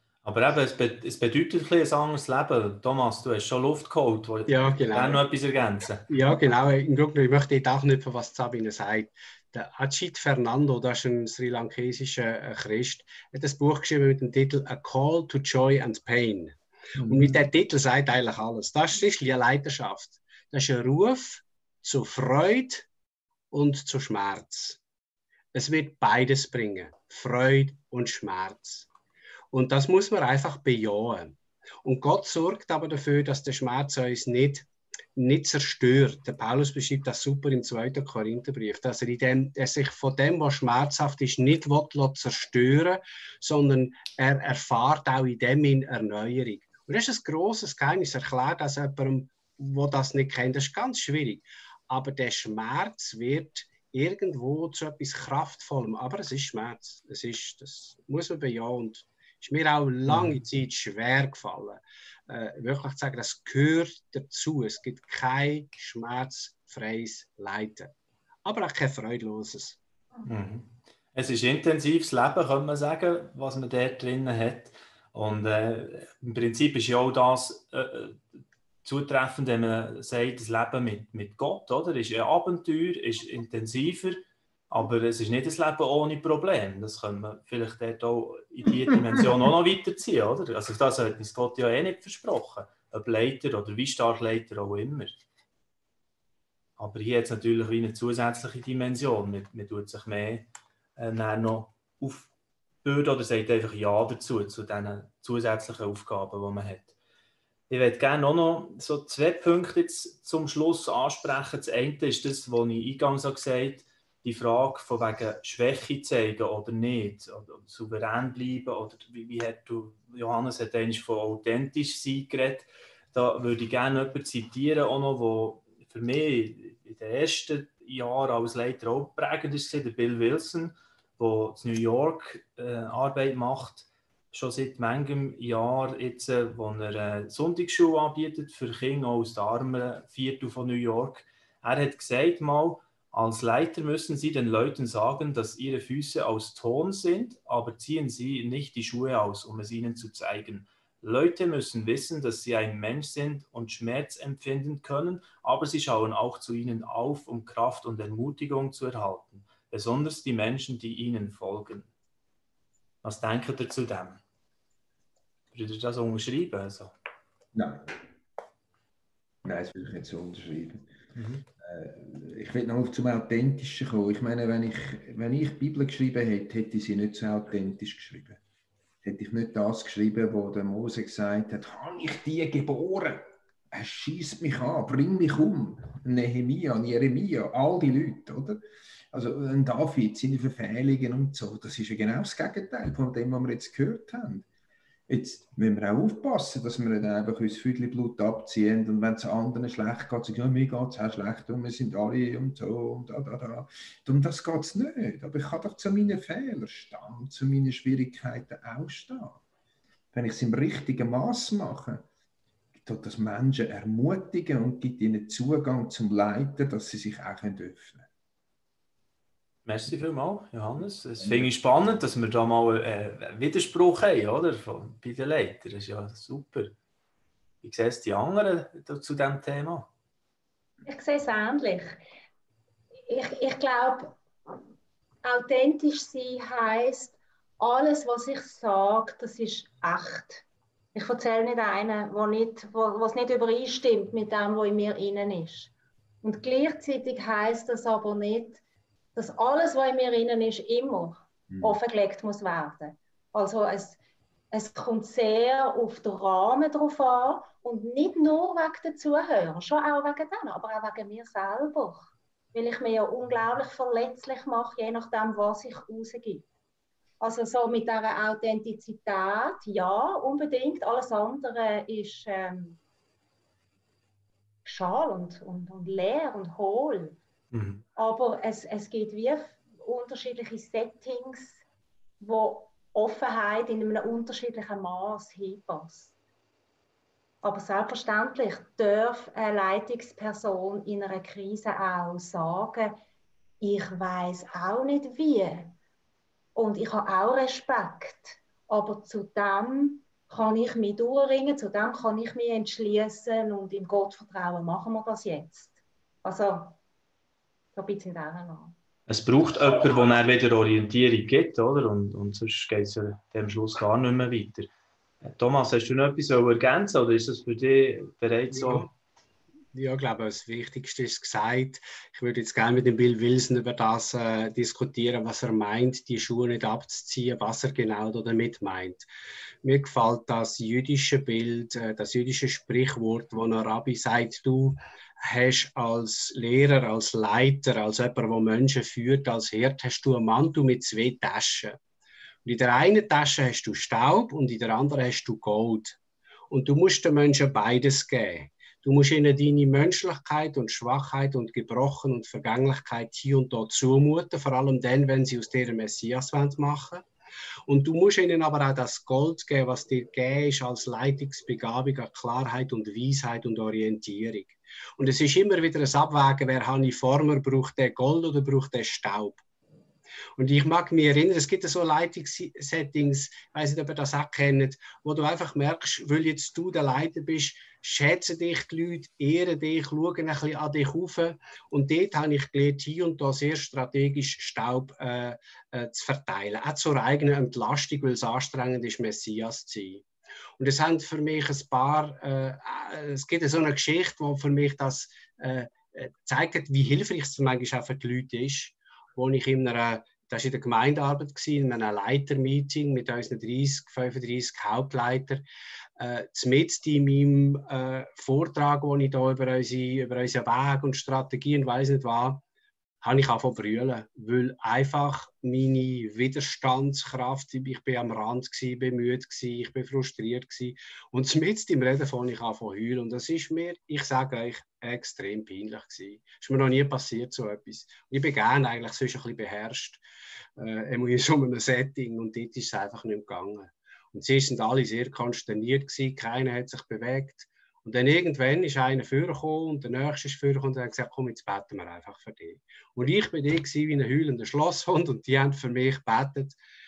Aber eben, es, be es bedeutet ein, ein anderes Leben. Thomas, du hast schon Luft geholt. Ja, genau. noch etwas ergänzen? Ja, genau. Im Grunde, ich möchte auch nicht, was Sabine sagt. Der Ajit Fernando, das ist ein sri lankesischer äh, Christ, hat ein Buch geschrieben mit dem Titel A Call to Joy and Pain. Mhm. Und mit dem Titel sagt eigentlich alles. Das ist die Leidenschaft. Das ist ein Ruf zu Freude und zu Schmerz. Es wird beides bringen, Freude und Schmerz. Und das muss man einfach bejahen. Und Gott sorgt aber dafür, dass der Schmerz uns nicht nicht zerstört. Der Paulus beschreibt das super im 2. Korintherbrief, dass er, in dem, er sich von dem, was schmerzhaft ist, nicht will, zerstören sondern er erfahrt auch in dem in Erneuerung. Und das ist ein grosses Geheimnis. Erklärt das jemandem, der das nicht kennt. Das ist ganz schwierig. Aber der Schmerz wird irgendwo zu etwas Kraftvollem. Aber es ist Schmerz. Es ist, das muss man bejahen. Ist mir auch lange mhm. Zeit schwer gefallen äh, wirklich zu sagen, das gehört dazu. Es gibt kein schmerzfreies Leiden, aber auch kein freudloses. Mhm. Es ist intensives Leben, kann man sagen, was man dort drinnen hat. Und äh, im Prinzip ist ja auch das äh, zutreffend, wenn man sagt, das Leben mit, mit Gott, oder? Ist ein Abenteuer, ist intensiver aber es ist nicht ein Leben ohne Probleme. Das können wir vielleicht dort auch in diese Dimension auch noch weiterziehen. Oder? Also das hat uns Gott ja eh nicht versprochen. Ob Leiter oder wie stark Leiter auch immer. Aber hier hat es natürlich eine zusätzliche Dimension. Man, man tut sich mehr äh, noch aufbürden oder sagt einfach Ja dazu, zu diesen zusätzlichen Aufgaben, die man hat. Ich würde gerne auch noch so zwei Punkte jetzt zum Schluss ansprechen. Das eine ist das, was ich eingangs gesagt habe, die Frage von wegen Schwäche zeigen oder nicht, oder souverän bleiben, oder wie, wie hat du, Johannes hat eigentlich von authentisch sein geredet, da würde ich gerne jemanden zitieren, auch noch, wo für mich in den ersten Jahren als Leiter auch prägend ist, der Bill Wilson, der in New York äh, Arbeit macht, schon seit manchem Jahr jetzt, äh, wo er äh, Sonntagsschule anbietet für Kinder aus den armen Viertel von New York. Er hat gesagt mal, als Leiter müssen Sie den Leuten sagen, dass ihre Füße aus Ton sind, aber ziehen Sie nicht die Schuhe aus, um es ihnen zu zeigen. Leute müssen wissen, dass sie ein Mensch sind und Schmerz empfinden können, aber sie schauen auch zu ihnen auf, um Kraft und Ermutigung zu erhalten, besonders die Menschen, die ihnen folgen. Was denkt ihr zu dem? Würdet ihr das unterschreiben? Also? Nein. Nein, das würde ich nicht so unterschreiben. Mhm. Äh, ich will noch zum Authentischen kommen. Ich meine, wenn ich, wenn ich die Bibel geschrieben hätte, hätte ich sie nicht so authentisch geschrieben. Hätte ich nicht das geschrieben, wo der Mose gesagt hat, habe ich die geboren? Er schießt mich an, bring mich um. Nehemiah, Jeremia, all die Leute, oder? Also ein David, seine Verfehlungen und so, das ist ja genau das Gegenteil von dem, was wir jetzt gehört haben. Jetzt müssen wir auch aufpassen, dass wir nicht einfach uns Füdli Blut abziehen und wenn es anderen schlecht geht, sagen, ja, mir geht es auch schlecht und wir sind alle und so und da, da, da. Um das geht es nicht. Aber ich kann doch zu meinen Fehlern stehen, zu meinen Schwierigkeiten auch stehen. Wenn ich es im richtigen Maß mache, tut das Menschen ermutigen und gibt ihnen Zugang zum Leiten, dass sie sich auch öffnen können. Merci vielmals, Johannes. Es finde ich spannend, dass wir da mal einen Widerspruch haben, oder? Von, bei den Leitern. Das ist ja super. Wie sehen es die anderen zu diesem Thema? Ich sehe es ähnlich. Ich, ich glaube, authentisch sein heisst, alles, was ich sage, das ist echt. Ich erzähle nicht einen, wo nicht, wo, was nicht übereinstimmt mit dem, was in mir innen ist. Und gleichzeitig heisst das aber nicht, dass alles, was in mir innen ist, immer mhm. offengelegt muss werden. Also es, es kommt sehr auf den Rahmen drauf an und nicht nur wegen der Zuhörer, schon auch wegen denen, aber auch wegen mir selber. Weil ich mich ja unglaublich verletzlich mache, je nachdem, was ich rausgebe. Also so mit dieser Authentizität, ja, unbedingt. Alles andere ist ähm, schal und, und, und leer und hohl. Mhm. Aber es, es gibt wie unterschiedliche Settings, wo Offenheit in einem unterschiedlichen Maß hinpasst. Aber selbstverständlich darf eine Leitungsperson in einer Krise auch sagen, ich weiß auch nicht wie. Und ich habe auch Respekt. Aber zu dem kann ich mich durchringen, zu dem kann ich mich entschließen und im Gottvertrauen machen wir das jetzt. Also so ein bisschen daran an. es braucht jemanden, der dann wieder Orientierung gibt, oder? Und, und sonst geht es ja am Schluss gar nicht mehr weiter. Thomas, hast du noch etwas ergänzen oder ist das für dich bereits so? Ja, ich glaube, das Wichtigste ist gesagt. Ich würde jetzt gerne mit dem Bill Wilson über das äh, diskutieren, was er meint, die Schuhe nicht abzuziehen, was er genau damit meint. Mir gefällt das jüdische Bild, äh, das jüdische Sprichwort, wo ein Rabbi sagt, du hast als Lehrer, als Leiter, als jemand, der Menschen führt, als Herd, hast du einen Mantel mit zwei Taschen. Und in der einen Tasche hast du Staub und in der anderen hast du Gold. Und du musst den Menschen beides geben. Du musst ihnen deine Menschlichkeit und Schwachheit und Gebrochen und Vergänglichkeit hier und dort zumuten, vor allem dann, wenn sie aus deren Messias machen. Und du musst ihnen aber auch das Gold geben, was dir gegeben ist als Leitungsbegabung an Klarheit und Weisheit und Orientierung. Und es ist immer wieder ein Abwägen, wer habe ich Former, braucht der Gold oder braucht der Staub. Und ich mag mich erinnern, es gibt so Leitungssettings, ich weiß nicht, ob ihr das auch kennt, wo du einfach merkst, weil jetzt du der Leiter bist, schätzen dich die Leute, ehren dich, schauen ein bisschen an dich rauf. Und dort habe ich gelernt, hier und da sehr strategisch Staub äh, äh, zu verteilen. Auch zur eigenen Entlastung, weil es anstrengend ist, Messias zu sein. Und es haben für mich ein paar, äh, es gibt so eine Geschichte, wo für mich das äh, äh zeigt, wie hilfreich es manchmal auch für die Leute ist, wo ich in einer das war in der Gemeindearbeit, in einem Leitermeeting mit unseren 30, 35 Hauptleitern. Äh, mit in meinem äh, Vortrag, den ich hier über, unsere, über unseren Weg und Strategien, weiß nicht was, habe ich zu brüllen, weil einfach meine Widerstandskraft, ich bin am Rand, bin müde, gewesen, ich bin frustriert gewesen. und mit im Reden von ich an zu heulen und das ist mir, ich sage euch, extrem peinlich gewesen. Es ist mir noch nie passiert so etwas. Und ich bin gerne eigentlich sonst ein bisschen beherrscht, äh, in so einem Setting und dort ist es einfach nicht gegangen. Und sie sind alle sehr konsterniert gewesen, keiner hat sich bewegt. Und dann irgendwann ist einer vorgekommen und der nächste ist vorgekommen und hat gesagt, komm, jetzt beten wir einfach für dich. Und ich bin die wie ein heulender Schlosshund und die haben für mich gebetet.